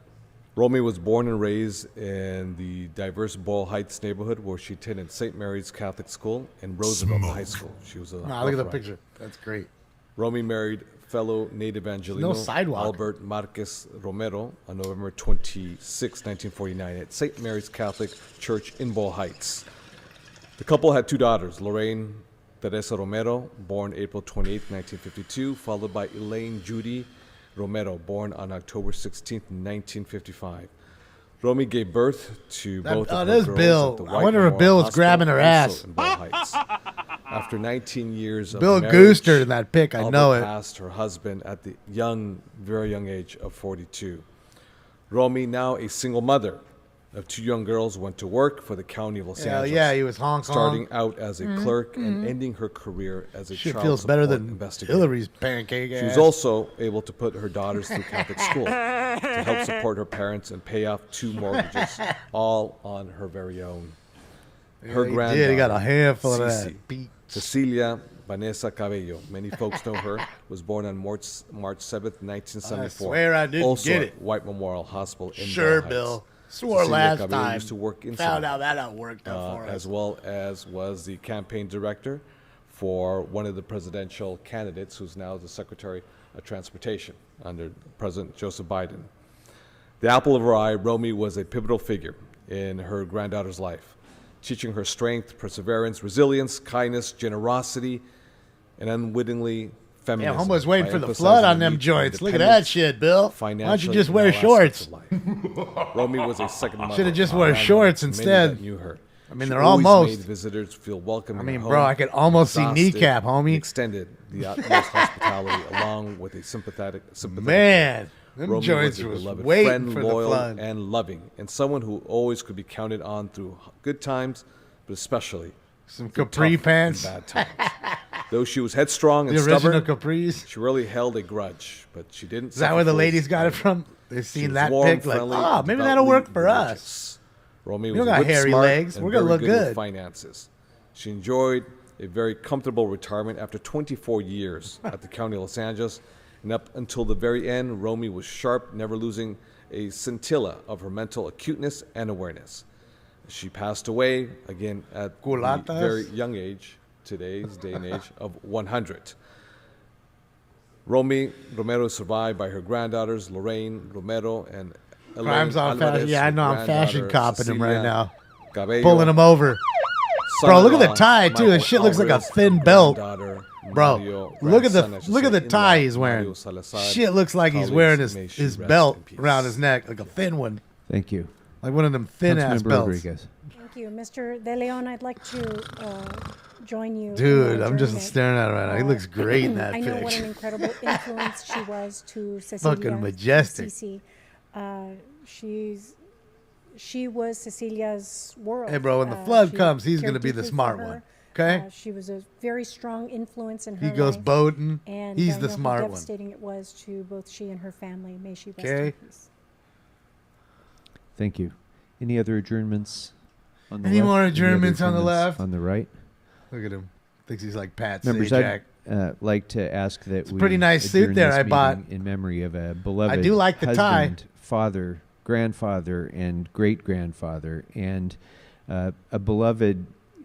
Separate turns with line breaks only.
Romy was born and raised in the diverse Boyle Heights neighborhood where she attended St. Mary's Catholic School and Roosevelt High School. She was a
Wow, look at the
Rough Rider.
picture. That's great.
Romy married fellow native Angelino
No sidewalk.
Albert Marquez Romero on November 26, 1949, at St. Mary's Catholic Church in Boyle Heights. The couple had two daughters, Lorraine Teresa Romero, born April 28, 1952, followed by Elaine Judy Romero, born on October 16, 1955. Romy gave birth to
That-
both
oh,
of her
there's
girls
Bill.
at the
I
White
wonder if
Memorial
Bill was
Hospital,
grabbing her
also
ass.
in Boyle Heights. After 19 years of
Bill
marriage,
Gooster in that pic, I
Alba
know it.
Passed her husband at the young, very young age of 42. Romy, now a single mother of two young girls, went to work for the county of Los
Hell
Angeles.
yeah, he was Hong
starting
Kong.
out as a clerk and ending her career as a
Shit
child
feels better
support
than
investigator.
Hillary's pancake
She was
ass.
also able to put her daughters through Catholic school to help support her parents and pay off two mortgages, all on her very own. Her
He
granddaughter,
did. He got a handful of
Cece,
that. Beat.
Cecilia Vanessa Cabello, many folks know her, was born on March, March 7th, 1974.
swear I didn't
also
get
at
it.
White Memorial Hospital in Bell
Sure,
Heights.
Bill. Swore
Cecilia
last
Cabello
time.
used to work in
Found
Sonoma
out that out worked out
uh,
for us.
as well as was the campaign director for one of the presidential candidates, who's now the Secretary of Transportation under President Joseph Biden. The apple of her eye, Romy was a pivotal figure in her granddaughter's life, teaching her strength, perseverance, resilience, kindness, generosity, and unwittingly
Yeah,
feminism.
homeboy's waiting
by
for the
emphasizing
flood on
the
them
need for
joints. Look at that
independence,
shit, Bill. Why don't you
financially
just
and
wear
all aspects
shorts?
of life. Romy was a second mother.
Should've just
to
wore
Armando,
shorts
many that
instead.
knew her.
I mean,
She
they're
always
almost-
made visitors feel welcome. in
I mean,
her
bro,
home.
I could almost see
Exhausted,
kneecap, homie.
he Extended the utmost hospitality along with a sympathetic, sympathetic
Man, them
Romy
joints
was a
was
beloved
waiting
friend,
for
loyal
the flood.
and loving, and someone who always could be counted on through h- good times, but especially
Some
through
capri
tough
pants.
and bad times. Though she was headstrong and
the original
stubborn,
capris.
she really held a grudge, but she didn't.
Is that where the ladies got it from? They've seen that pic, like, oh, maybe that'll work for us.
Romy
We
was
don't got
whip
hairy
smart
legs.
and
We're gonna
very
look
with
good.
finances. She enjoyed a very comfortable retirement after 24 years at the County of Los Angeles, and up until the very end, Romy was sharp, never losing a scintilla of her mental acuteness and awareness. She passed away again at
Culatas.
the very young age, today's day and age of 100. Romy Romero is survived by her granddaughters Lorraine Romero and Elaine
Crimes on fashion-
Alvarez,
yeah, I
her
know, I'm fashion
granddaughter,
copping him right
Cecilia
now.
Cabello,
Pulling them over. Bro, look at
son-in-law,
the tie, too. That
Michael
shit looks like a
Alvarez,
thin belt.
granddaughter,
Bro,
Mario,
look at the
grandson, I should
look at
say,
the tie
in-law,
he's wearing.
Mario Salazar.
Shit looks like he's
Colleagues,
wearing his,
may she
his
rest
belt
in peace.
around his neck, like a thin one,
Thank you.
like one of them thin ass
Councilmember
belts.
Rodriguez.
Thank you, Mr. De Leon. I'd like to uh, join you. in
Dude,
your
I'm just
journey.
staring at it right now. He
Uh,
looks great in that
I know what an
picture.
incredible influence she was to Cecilia.
Fucking majestic.
Cece. Uh, she's she was Cecilia's world.
Hey, bro, when the
Uh,
flood
she
comes, he's gonna
cared
be the
deeply
smart
for her.
one, 'kay?
Uh, she was a very strong influence in her.
He goes
life,
boating.
And
He's
I
the
know
smart
how
one.
devastating it was to both she and her family. May she rest
'Kay?
in peace.
Thank you. Any other adjournments? On
Any
left?
more
other
adjournments on the left?
On the right.
Look at him. Thinks he's like Pat
Members,
Sajak.
I'd uh, like to ask that it's
a
we
pretty nice suit
adjourn
there
this
I bought.
meeting in memory of a beloved.
do like the tie.
husband, Father, grandfather, and great grandfather, and uh, a beloved